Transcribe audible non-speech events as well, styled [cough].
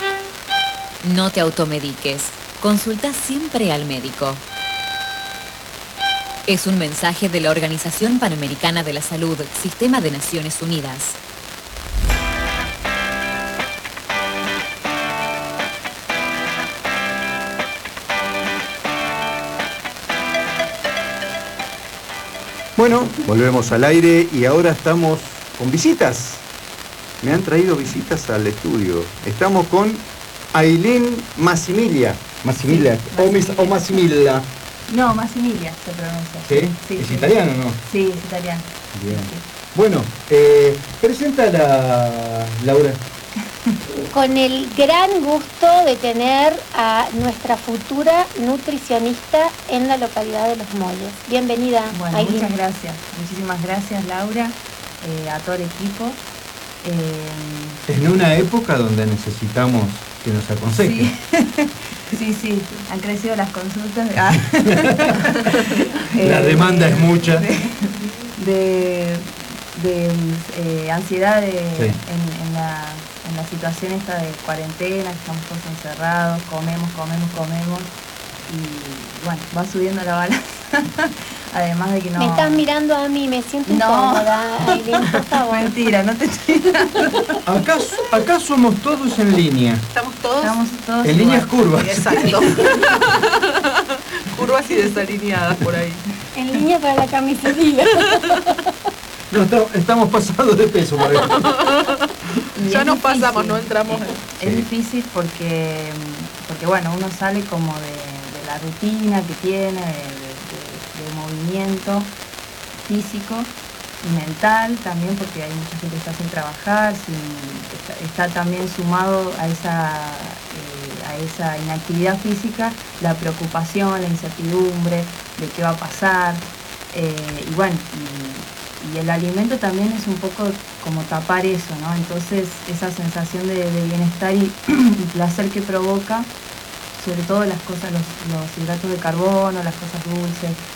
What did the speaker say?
No te automediques. Consulta siempre al médico. Es un mensaje de la Organización Panamericana de la Salud, Sistema de Naciones Unidas. Bueno, volvemos al aire y ahora estamos con visitas. Me han traído visitas al estudio. Estamos con Ailén Massimilia. Massimilia. O, mis- o Massimilla. No, Massimilia se pronuncia. ¿Sí? ¿Es italiano o no? Sí, es italiano. Bien. Bueno, eh, presenta la Laura. [laughs] Con el gran gusto de tener a nuestra futura nutricionista en la localidad de Los Molles. Bienvenida. Bueno, Ailín. muchas gracias. Muchísimas gracias, Laura, eh, a todo el equipo. Eh, En una época donde necesitamos que nos aconsejen. sí, [laughs] sí, han crecido las consultas. Ah. [laughs] La Eh, demanda es mucha. de, de, eh, ansiedad de- Sí. en, en la, en la situación esta de cuarentena, estamos todos encerrados, comemos, comemos, comemos y bueno, va subiendo la balanza. [laughs] Además de que no... Me estás mirando a mí, me siento No. incómoda, Ailín, por favor. [laughs] Mentira, no te estoy Acá, acá somos todos en línea. Estamos todos, Estamos todos En líneas curvas. Exacto. [laughs] Curvas y desalineadas por ahí. En línea para la camisería. No, estamos pasados de peso por Ya nos difícil, pasamos, no entramos Es, es difícil porque, porque, bueno, uno sale como de, de la rutina que tiene, de- físico y mental también, porque hay mucha gente que está sin trabajar, sin- está, también sumado a esa, eh, a esa inactividad física la preocupación, la incertidumbre de qué va a pasar. eh, y bueno, y, el alimento también es un poco como tapar eso, ¿no? Entonces esa sensación de, de bienestar y, [clears throat] y placer que provoca, sobre todo las cosas, los, los hidratos de carbono, las cosas dulces,